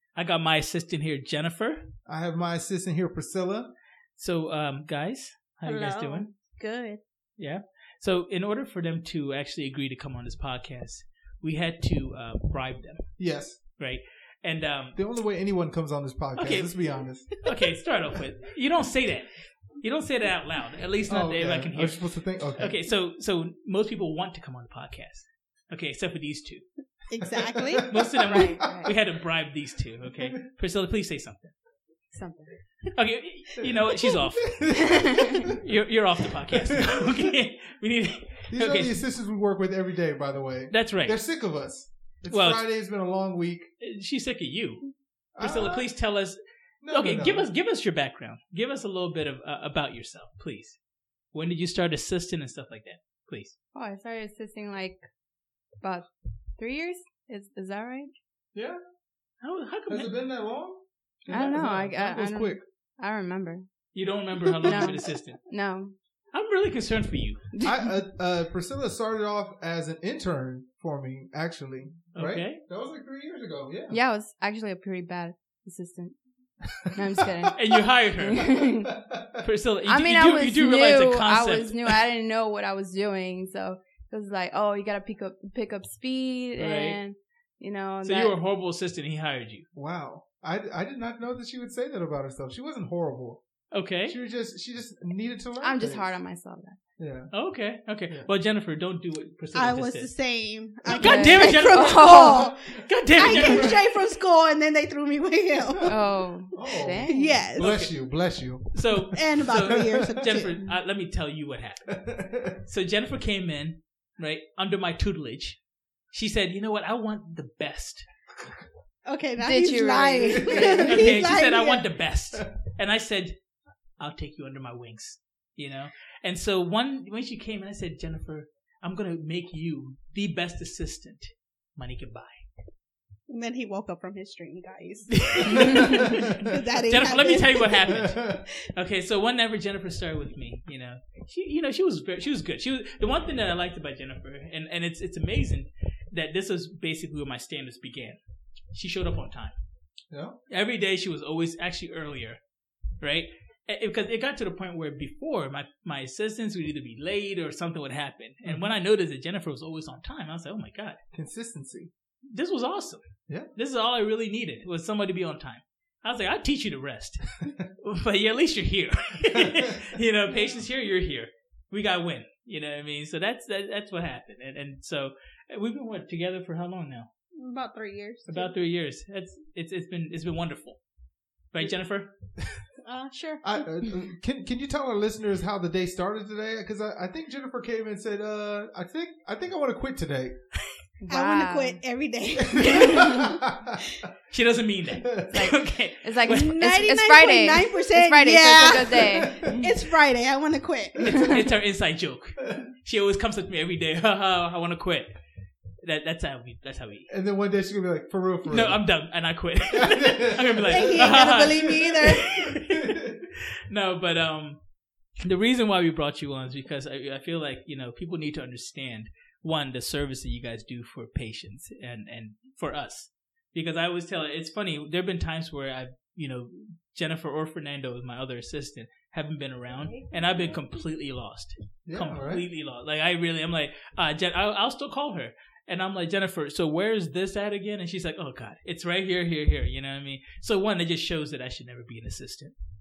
I got my assistant here, Jennifer. I have my assistant here, Priscilla. So, um, guys, how you guys Hello. doing? Good. Yeah. So, in order for them to actually agree to come on this podcast, we had to uh, bribe them, Yes. right? And um, The only way anyone comes on this podcast, Okay. let's be honest. okay, start off with you don't say that. You don't say that out loud. At least not Oh, that okay. everyone can Are hear. you supposed to think? Okay. Okay, so so most people want to come on the podcast. Okay, except for these two. Exactly. Most of them. right, We right. had to bribe these two. Okay, Priscilla, please say something. Something. Okay, you know what? She's off. You're you're off the podcast. okay, we need. These Okay. are the assistants we work with every day, by the way. That's right. They're sick of us. It's Well, Friday. It's been a long week. She's sick of you, Priscilla. Uh, please tell us. no, no, okay, no. give us give us your background. Give us a little bit of uh, about yourself, please. When did you start assisting and stuff like that? Please. Oh, I started assisting like about three years. Is is that right? Yeah. How, how come Has it been that long? I don't know. I- I- That was I don't- quick. I don't remember. you don't remember how long No. you've been assistant? No. I'm really concerned for you. I, uh, uh, Priscilla started off as an intern for me, actually. Right? Okay. That was like three years ago. Yeah. Yeah, I was actually a pretty bad assistant. No, I'm just kidding. And you hired her, I Priscilla. You, do- mean, you I do, was you do new. realize the I concept. was new. I didn't know what I was doing, so it was like, oh, you gotta pick up pick up speed, Right. and you know. so that- you were a horrible assistant. He hired you. Wow. I, I did not know that she would say that about herself. She wasn't horrible. Okay. She was just she just needed to learn. I'm just things. hard on myself. Yeah. Okay. Okay. Yeah. Well, Jennifer, don't do what Priscilla I just was did. the same. God I Okay. came damn it, straight Jennifer! From school. God damn I it, came Jennifer! straight from school, and then they threw me with him. Oh, Oh. dang. Yes, Bless you. Bless you. So, and about so, three years. Jennifer, uh, let me tell you what happened. So Jennifer came in, right, under my tutelage. She said, "You know what? I want the best." Okay, now Did he's you lying. really? He's Okay, she lying said, "I here. want the best," and I said, "I'll take you under my wings," you know. And so one when she came in, I said, "Jennifer, I'm gonna make you the best assistant money can buy." And then he woke up from his dream, guys. Jennifer, That ain't Jennifer, let me happening. tell you what happened. Okay, so whenever Jennifer started with me, you know, she, you know, she was very, she was good. She was the one thing that I liked about Jennifer, and and it's it's amazing that this was basically where my standards began. She showed up on time Yeah. every day. She was always actually earlier, right? Eh, eh, Because it got to the point where before my my assistants would either be late or something would happen, and when I noticed that Jennifer was always on time, I was like, oh my god, Consistency. this was awesome. Yeah. This is all I really needed was somebody to be on time. I was like, I'll teach you to rest. but yeah, at least you're here. you know, patients here, you're here. We got win. You know what I mean? So that's that, that's what happened. And and so uh, we've been what, together for how long now? About three years. About three years. That's it's it's been it's been wonderful. Right, Jennifer? Uh, sure. I, uh, can can you tell our listeners how the day started today? Because I, I think Jennifer came in and said, uh, "I think I think I want to quit today." I want Wow. to quit every day. She doesn't mean that. okay. It's like Wait. it's, it's, it's Friday. Nine It's percent. Friday, Yeah. so it's a good day. It's Friday. I want to quit. It's, it's her inside joke. She always comes with me every day. Haha, I wanna quit. That that's how we that's how we eat. and then one day she's gonna be like, "For real, for real." No, I'm done and I quit. I'm gonna be like, And he ain't gonna believe me either. no, but um, the reason why we brought you on is because I, I feel like you know people need to understand one the service that you guys do for patients and and for us because I always tell it's funny there have been times where I've you know Jennifer or Fernando my other assistant haven't been around and I've been completely lost Yeah, right? completely lost like I really I'm like uh Jen I'll, I'll still call her and I'm like Jennifer so where is this at again and she's like oh god it's right here here here you know what I mean so one it just shows that I should never be an assistant